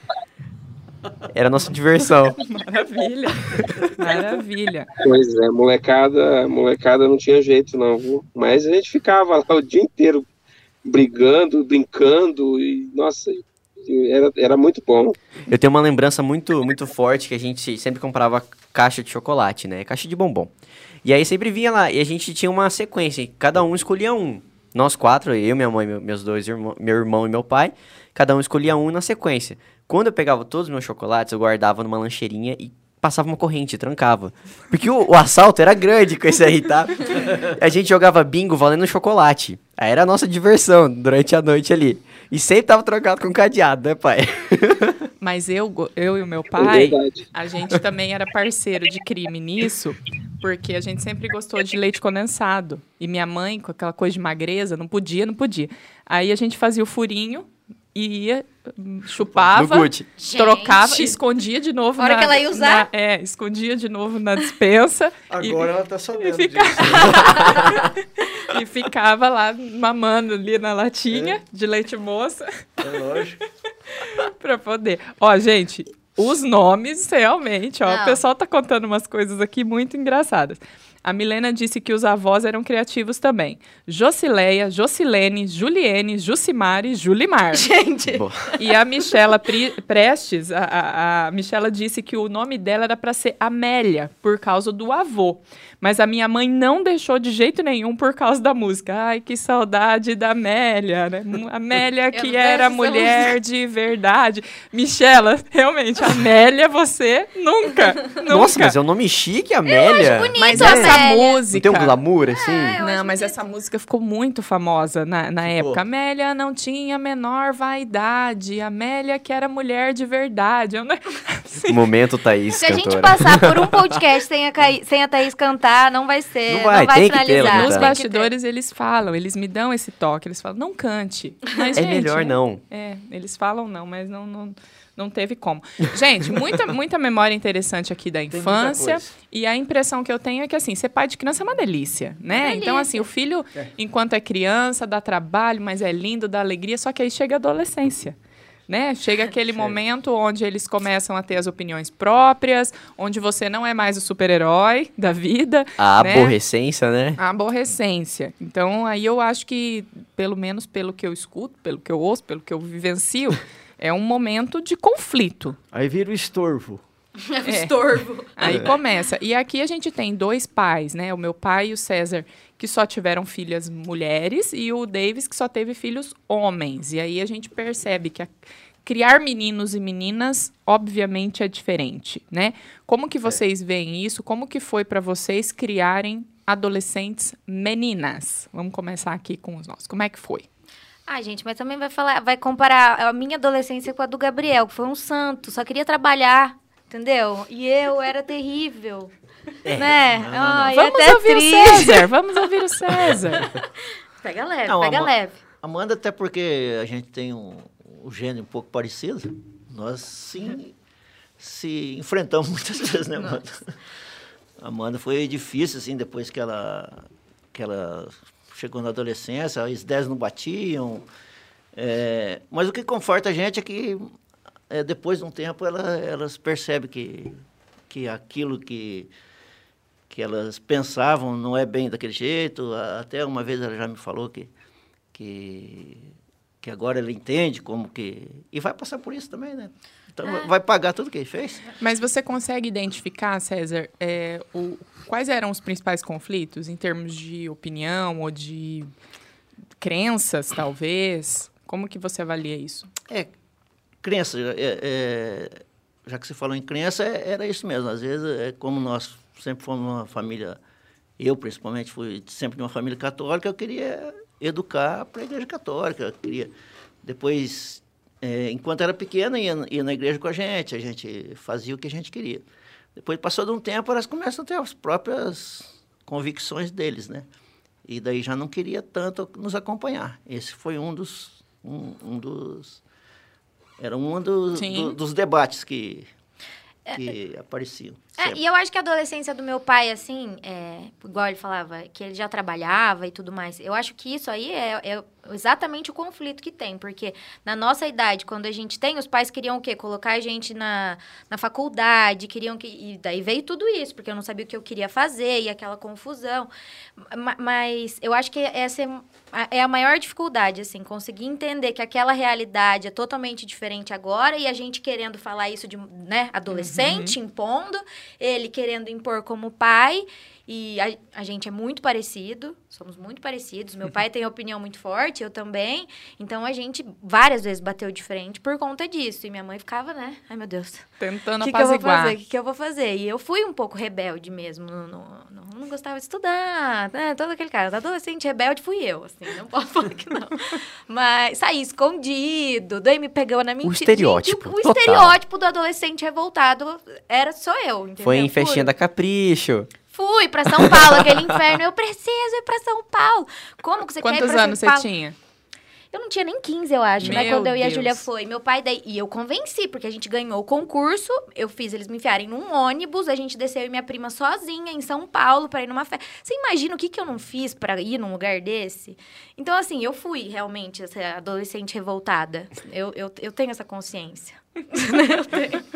Era a nossa diversão. Maravilha. Maravilha. Pois é, molecada, molecada não tinha jeito não, viu? Mas a gente ficava lá o dia inteiro brigando, brincando e nossa, era, era muito bom. É Eu tenho uma lembrança muito, muito forte que a gente sempre comprava caixa de chocolate, né? Caixa de bombom. E aí sempre vinha lá e a gente tinha uma sequência. Cada um escolhia um. Nós quatro, eu, minha mãe, meu- meus dois irmãos, meu irmão e meu pai, cada um escolhia um na sequência. Quando eu pegava todos os meus chocolates, eu guardava numa lancheirinha e passava uma corrente, trancava. Porque o, o assalto era grande com esse aí, tá? A gente jogava bingo valendo chocolate. Aí era a nossa diversão durante a noite ali. E sempre tava trancado com cadeado, né, pai? Mas eu, go- eu e o meu É pai, verdade. a gente também era parceiro de crime nisso, porque a gente sempre gostou de leite condensado. E minha mãe, com aquela coisa de magreza, não podia, não podia. Aí a gente fazia o furinho e ia, hum, No chupava, Gucci. Gente, trocava, escondia de novo. A hora na- que ela ia usar. na- é, escondia de novo na dispensa Agora ela tá sabendo fica- disso. e ficava lá mamando ali na latinha de leite moça É lógico. pra poder. Ó, gente, os nomes realmente, ó, Não. o pessoal tá contando umas coisas aqui muito engraçadas. A Milena disse que os avós eram criativos também. Jocileia, Jocilene, Juliene, Jucimar e Julimar. Gente, Boa. E a Michela Pri- Prestes, a, a, a Michela disse que o nome dela era para ser Amélia, por causa do avô. Mas a minha mãe não deixou de jeito nenhum por causa da música. Ai, que saudade da Amélia, né? Mu- Amélia não que vejo era essa mulher de verdade. Michela, realmente, Amélia, você nunca, nunca. Nossa, mas é um nome chique, Amélia. é. Mas essa Bonito, Amélia. Não música... tem um glamour, assim? É, eu Não, acho mas bonito. essa música ficou muito famosa na, na época. Amélia não tinha a menor vaidade. Amélia que era mulher de verdade. Eu não- Assim, Momento Thaís, se a gente cantora. passar por um podcast sem a, Caí- sem a Thaís cantar, não vai ser. Não vai, tem que ter ela finalizar. cantando. nos tá. bastidores eles falam, eles me dão esse toque. Eles falam, não cante. Mas, É gente, melhor não. É, eles falam não, mas não, não, não teve como. Gente, muita, muita memória interessante aqui da Tem muita infância. coisa. E a impressão que eu tenho é que, assim, ser pai de criança é uma delícia, né? delícia. Então, assim, o filho, enquanto é criança, dá trabalho, mas é lindo, dá alegria, só que aí chega a adolescência. Né? Chega aquele momento onde eles começam a ter as opiniões próprias, onde você não é mais o super-herói da vida. A né? aborrecência, né? A aborrecência. Então, aí eu acho que, pelo menos pelo que eu escuto, pelo que eu ouço, pelo que eu vivencio, é um momento de conflito. Aí vira o estorvo. É. Estorvo. Aí começa. E aqui a gente tem dois pais, né? O meu pai e o César, que só tiveram filhas mulheres, e o Davis, que só teve filhos homens. E aí a gente percebe que a- criar meninos e meninas, obviamente, é diferente, né? Como que vocês veem isso? Como que foi para vocês criarem adolescentes meninas? Vamos começar aqui com os nossos. Como é que foi? Ah, gente, mas também vai falar, vai comparar a minha adolescência com a do Gabriel, que foi um santo, só queria trabalhar, entendeu? E eu era terrível. né? É. não, não, não. Ai, Vamos até ouvir o triste. César! Vamos ouvir o César! Pega leve, Não, pega amor. leve. Amanda, até porque a gente tem um, um gênio um pouco parecido, nós sim se enfrentamos muitas vezes, né, Amanda? A Amanda foi difícil, assim, depois que ela, que ela chegou na adolescência, os 10 não batiam. é, mas o que conforta a gente é que é, depois de um tempo ela, elas percebem que, que aquilo que que elas pensavam não é bem daquele jeito. A- Até uma vez ela já me falou que que que agora ela entende como que e vai passar por isso também, né? Então vai pagar tudo que ele fez. Mas você consegue identificar, César, é, o- quais eram os principais conflitos em termos de opinião ou de crenças, talvez? Como que você avalia isso? É, crença. é- é- já que você falou em crença, é- era isso mesmo. Às vezes, é como nós sempre fomos uma família, eu principalmente fui sempre de uma família católica, eu queria educar para a igreja católica. Eu queria. Depois, é, enquanto era pequena, ia, na- ia na igreja com a gente, a gente fazia o que a gente queria. Depois, passou de um tempo, elas começam a ter as próprias convicções deles, né? E daí já não queria tanto nos acompanhar. Esse foi um dos. Um, um dos era um dos, Sim. do- dos debates que, que apareciam. É, sempre. e eu acho que a adolescência do meu pai, assim, é, igual ele falava, que ele já trabalhava e tudo mais, eu acho que isso aí é, é exatamente o conflito que tem, porque na nossa idade, quando a gente tem, os pais queriam o quê? Colocar a gente na, na faculdade, queriam que. E daí veio tudo isso, porque eu não sabia o que eu queria fazer e aquela confusão. Ma- mas eu acho que essa é, a- é a maior dificuldade, assim, conseguir entender que aquela realidade é totalmente diferente agora e a gente querendo falar isso de, né, adolescente, impondo, ele querendo impor como pai. E a, a gente é muito parecido, somos muito parecidos. Meu pai tem opinião muito forte, eu também. Então a gente várias vezes bateu de frente por conta disso. E minha mãe ficava, né? Ai meu Deus, Tentando que, que eu vou apaziguar. fazer? O que, que eu vou fazer? E eu fui um pouco rebelde mesmo. Não, não, não, não gostava de estudar. Né? Todo aquele cara. Adolescente rebelde fui eu, assim. Não posso falar que não. Mas saí escondido. Daí me pegou na mentira. Gente, estereótipo, o total. estereótipo do adolescente revoltado era só eu, entendeu? Foi em Fui. festinha da Capricho. Fui pra São Paulo, aquele inferno. Eu preciso ir pra São Paulo. Como que você quer ir Quantos pra anos São Paulo? você tinha? Eu não tinha nem 15, eu acho, né? Meu Quando eu e a Deus. Júlia foi. Meu pai daí. E eu convenci, porque a gente ganhou o concurso. Eu fiz eles me enfiarem num ônibus. A gente desceu eu e minha prima sozinha em São Paulo pra ir numa festa. Você imagina o que, que eu não fiz pra ir num lugar desse? Então, assim, eu fui realmente essa adolescente revoltada. Eu, eu, eu tenho essa consciência. eu tenho.